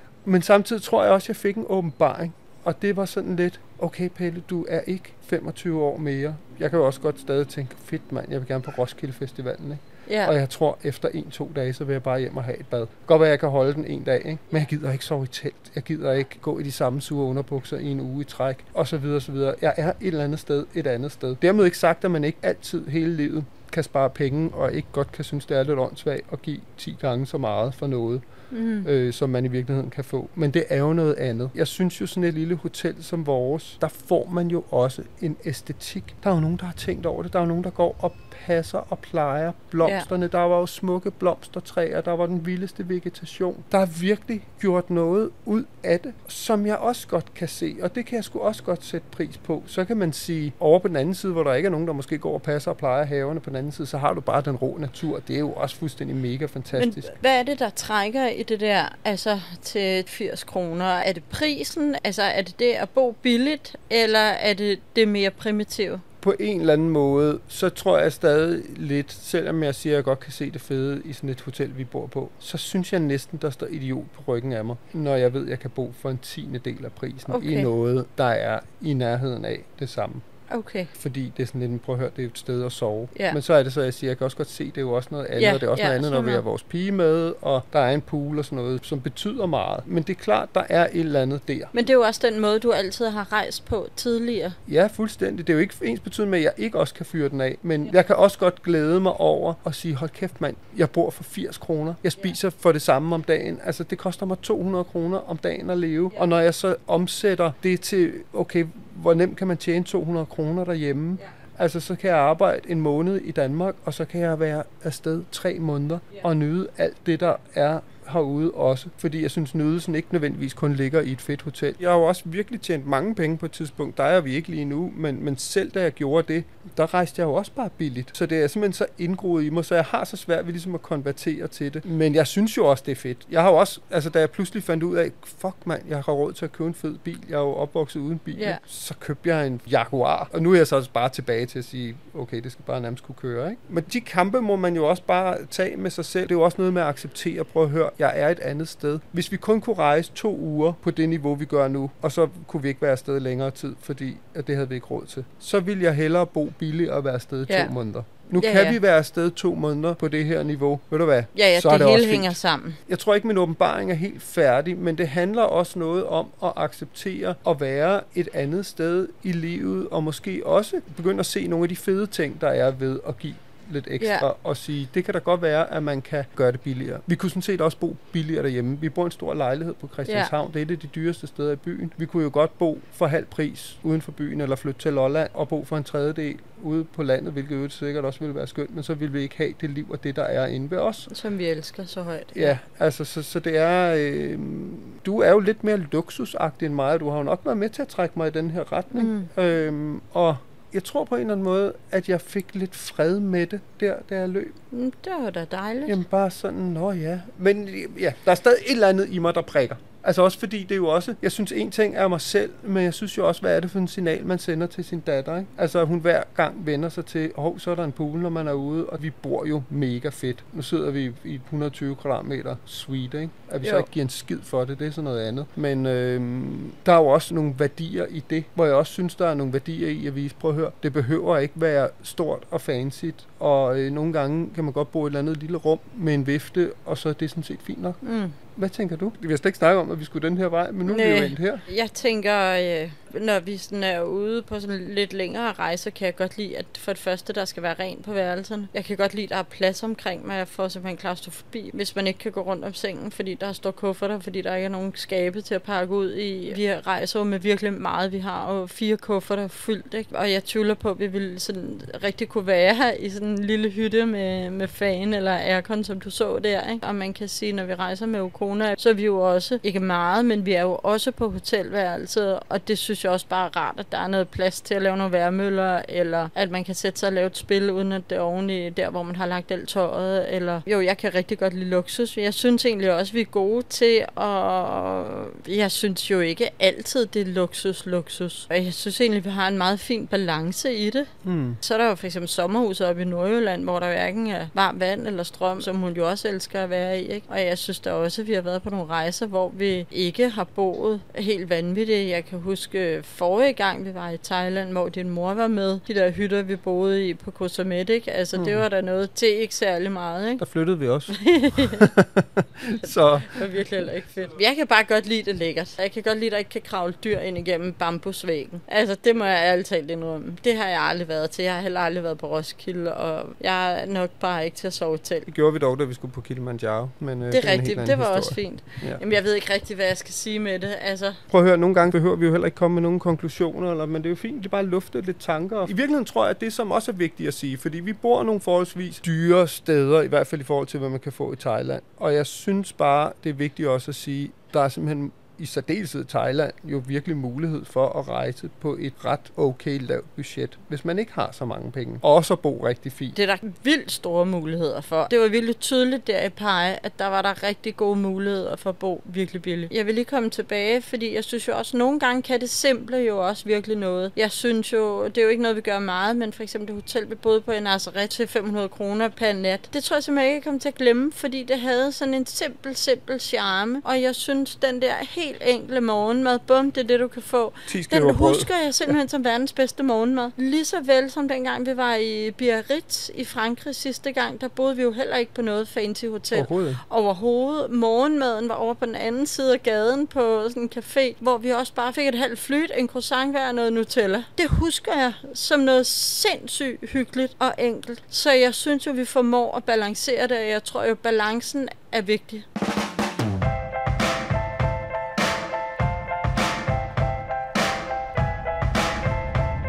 Men samtidig tror jeg også, at jeg fik en åbenbaring. Og det var sådan lidt, okay Pelle, du er ikke 25 år mere. Jeg kan jo også godt stadig tænke, fedt mand, jeg vil gerne på Roskilde Festivalen. Ikke? Ja. Og jeg tror, efter en-to dage, så vil jeg bare hjem og have et bad. Godt være, jeg kan holde den en dag, ikke? men jeg gider ikke sove i telt. Jeg gider ikke gå i de samme sure underbukser i en uge i træk, og så videre, så videre. Jeg er et eller andet sted, et andet sted. Dermed ikke sagt, at man ikke altid hele livet kan spare penge, og ikke godt kan synes, det er lidt åndssvagt at give 10 gange så meget for noget Mm. øh, som man i virkeligheden kan få. Men det er jo noget andet. Jeg synes jo, sådan et lille hotel som vores, der får man jo også en æstetik. Der er jo nogen, der har tænkt over det. Der er jo nogen, der går og passer og plejer blomsterne. Ja. Der var jo smukke blomstertræer. Der var den vildeste vegetation. Der er virkelig gjort noget ud af det, som jeg også godt kan se. Og det kan jeg sgu også godt sætte pris på. Så kan man sige, over på den anden side, hvor der ikke er nogen, der måske går og passer og plejer haverne på den anden side, så har du bare den rå natur. Det er jo også fuldstændig mega Men fantastisk. hvad er det, der trækker i det der, altså til 80 kroner? Er det prisen? Altså er det det at bo billigt, eller er det det mere primitive? På en eller anden måde, så tror jeg stadig lidt, selvom jeg siger, at jeg godt kan se det fede i sådan et hotel, vi bor på, så synes jeg næsten, der står idiot på ryggen af mig, når jeg ved, at jeg kan bo for en tiende del af prisen Okay. i noget, der er i nærheden af det samme. Okay. Fordi det er sådan lidt, prøv at høre, det er et sted at sove. Ja. Men så er det så, jeg siger, jeg kan også godt se, det er jo også noget andet, Ja, og det er også ja, noget andet, når vi har vores pige med, og der er en pool og sådan noget, som betyder meget. Men det er klart, der er et eller andet der. Men det er jo også den måde, du altid har rejst på tidligere. Ja, fuldstændig. Det er jo ikke ens betydende med, at jeg ikke også kan fyre den af. Men ja. jeg kan også godt glæde mig over og sige, hold kæft mand, jeg bor for 80 kroner. Jeg spiser for det samme om dagen. Altså, det koster mig 200 kroner om dagen at leve. Ja. Og når jeg så omsætter det til, okay, hvor nemt kan man tjene 200 kroner derhjemme? Ja. Altså, så kan jeg arbejde en måned i Danmark, og så kan jeg være afsted tre måneder og nyde alt det, der er herude også. Fordi jeg synes, nydelsen ikke nødvendigvis kun ligger i et fedt hotel. Jeg har jo også virkelig tjent mange penge på et tidspunkt. Der er vi ikke lige nu, men, men selv da jeg gjorde det, der rejste jeg jo også bare billigt. Så det er simpelthen så indgroet i mig, så jeg har så svært ved ligesom at konvertere til det. Men jeg synes jo også, det er fedt. Jeg har jo også, altså da jeg pludselig fandt ud af, fuck mand, jeg har råd til at købe en fed bil. Jeg er jo opvokset uden bil. Ja. Så købte jeg en Jaguar. Og nu er jeg så også bare tilbage til at sige, okay, det skal bare nærmest kunne køre. Ikke? Men de kampe må man jo også bare tage med sig selv. Det er jo også noget med at acceptere. Prøv at høre, jeg er et andet sted. Hvis vi kun kunne rejse to uger på det niveau, vi gør nu, og så kunne vi ikke være afsted længere tid, fordi at det havde vi ikke råd til, så ville jeg hellere bo billigt og være afsted i Ja. to måneder. Nu Ja, kan ja. vi være afsted to måneder på det her niveau. Ved du hvad? Ja, ja, så er det, det hele hænger fint. sammen. Jeg tror ikke, min åbenbaring er helt færdig, men det handler også noget om at acceptere at være et andet sted i livet, og måske også begynde at se nogle af de fede ting, der er ved at give lidt ekstra Ja. og sige, det kan da godt være, at man kan gøre det billigere. Vi kunne sådan set også bo billigere derhjemme. Vi bor i en stor lejlighed på Christianshavn. Ja. Det er et af de dyreste steder i byen. Vi kunne jo godt bo for halv pris uden for byen, eller flytte til Lolland og bo for en tredjedel ude på landet, hvilket jo sikkert også ville være skønt, men så ville vi ikke have det liv og det, der er inde ved os. Som vi elsker så højt. Ja, altså, så, så det er... Øh, du er jo lidt mere luksusagtig end mig, og du har jo nok været med til at trække mig i den her retning. Mm. Øhm, og jeg tror på en eller anden måde, at jeg fik lidt fred med det, der, da jeg løb. Mm, Det var da dejligt. Jamen bare sådan, nå ja. Men ja, der er stadig et eller andet i mig, der prikker. Altså også fordi det er jo også, jeg synes en ting er mig selv, men jeg synes jo også, hvad er det for en signal, man sender til sin datter, ikke? Altså hun hver gang vender sig til, hov, så er der en pool, når man er ude, og vi bor jo mega fedt. Nu sidder vi i et 120 kvadratmeter suite, ikke? At vi jo. så ikke giver en skid for det, det er sådan noget andet. Men øh, der er jo også nogle værdier i det, hvor jeg også synes, der er nogle værdier i at vise, prøv at høre, det behøver ikke være stort og fancy, og øh, nogle gange kan man godt bo i et eller andet lille rum med en vifte, og så er det sådan set fint nok. Mm. Hvad tænker du? Vi har slet ikke snakket om, at vi skulle den her vej, men nu er vi jo endt her. Jeg tænker, øh, når vi sådan er ude på sådan lidt længere rejser, kan jeg godt lide, at for det første, der skal være rent på værelserne. Jeg kan godt lide, at der er plads omkring mig. Jeg får simpelthen klaustrofobi, hvis man ikke kan gå rundt om sengen, fordi der står kufferter, fordi der ikke er nogen skabe til at pakke ud i. Vi rejser jo med virkelig meget. Vi har jo fire kufferter fyldt, ikke? og jeg tvivler på, at vi ville sådan rigtig kunne være her i sådan en lille hytte med, med fan eller aircon, som du så der. Ikke? Og man kan sige, når vi rejser med Ukona, så er vi jo også, ikke meget, men vi er jo også på hotelværelset, og det synes jeg også bare er rart, at der er noget plads til at lave nogle værmøller, eller at man kan sætte sig og lave et spil, uden at det er oven i der, hvor man har lagt alt tøjet, eller jo, jeg kan rigtig godt lide luksus. Jeg synes egentlig også, at vi er gode til at... Jeg synes jo ikke altid, det er luksus, luksus. Og jeg synes egentlig, vi har en meget fin balance i det. Hmm. Så er der jo for eksempel sommerhuset oppe i Nordjylland, hvor der hverken er varmt vand eller strøm, som hun jo også elsker at være i. Ikke? Og jeg synes da også, at vi har været på nogle rejser, hvor vi ikke har boet helt vanvittigt. Jeg kan huske forrige gang, vi var i Thailand, hvor din mor var med. De der hytter, vi boede i på Koh Samet, ikke? Altså, mm. det var der noget til ikke særlig meget, ikke? Der flyttede vi også. så Det var virkelig heller ikke fedt. Jeg kan bare godt lide det lækkert. Jeg kan godt lide, at der ikke kan kravle dyr ind igennem bambusvæggen. Altså, det må jeg ærligt talt indrømme. Det har jeg aldrig været til. Jeg har heller aldrig været på Roskilde, og jeg er nok bare ikke til at sove telt. det gjorde vi dog, da vi skulle på Kilimanjaro. Men, øh, Det er rigtigt. Det var også historie. fint. Ja. Jamen, jeg ved ikke rigtig, hvad jeg skal sige med det. Altså, Prøv at høre, nogle gange behøver vi jo heller ikke komme med nogle konklusioner, eller, men det er jo fint, det er bare luftet lufte lidt tanker. I virkeligheden tror jeg, at det som også er vigtigt at sige, fordi vi bor nogle forholdsvis dyre steder, i hvert fald i forhold til, hvad man kan få i Thailand. Og jeg synes bare, det er vigtigt også at sige, der er simpelthen i særdeleshed Thailand jo virkelig mulighed for at rejse på et ret okay lavt budget, hvis man ikke har så mange penge. Og også bo rigtig fint. det er der vildt store muligheder for. Det var virkelig tydeligt der i Pege, at der var der rigtig gode muligheder for at bo virkelig billigt. Jeg vil lige komme tilbage, fordi jeg synes jo også, at nogle gange kan det simple jo også virkelig noget. Jeg synes jo, det er jo ikke noget, vi gør meget, men for eksempel det hotel, vi boede på i Nazareth til 500 kroner per nat. Det tror jeg simpelthen ikke, jeg kom til at glemme, fordi det havde sådan en simpel, simpel charme. Og jeg synes, den der helt enkle morgenmad, bum, det er det, du kan få. 10 skiver Den husker jeg simpelthen som verdens bedste morgenmad. Lige så vel som dengang vi var i Biarritz i Frankrig sidste gang, der boede vi jo heller ikke på noget fancy hotel. Overhovedet. Overhovedet. Morgenmaden var over på den anden side af gaden på sådan en café, hvor vi også bare fik et halvt flyt, en croissant hver og noget Nutella. Det husker jeg som noget sindssygt hyggeligt og enkelt. Så jeg synes jo, vi formår at balancere det, og jeg tror jo, balancen er vigtig.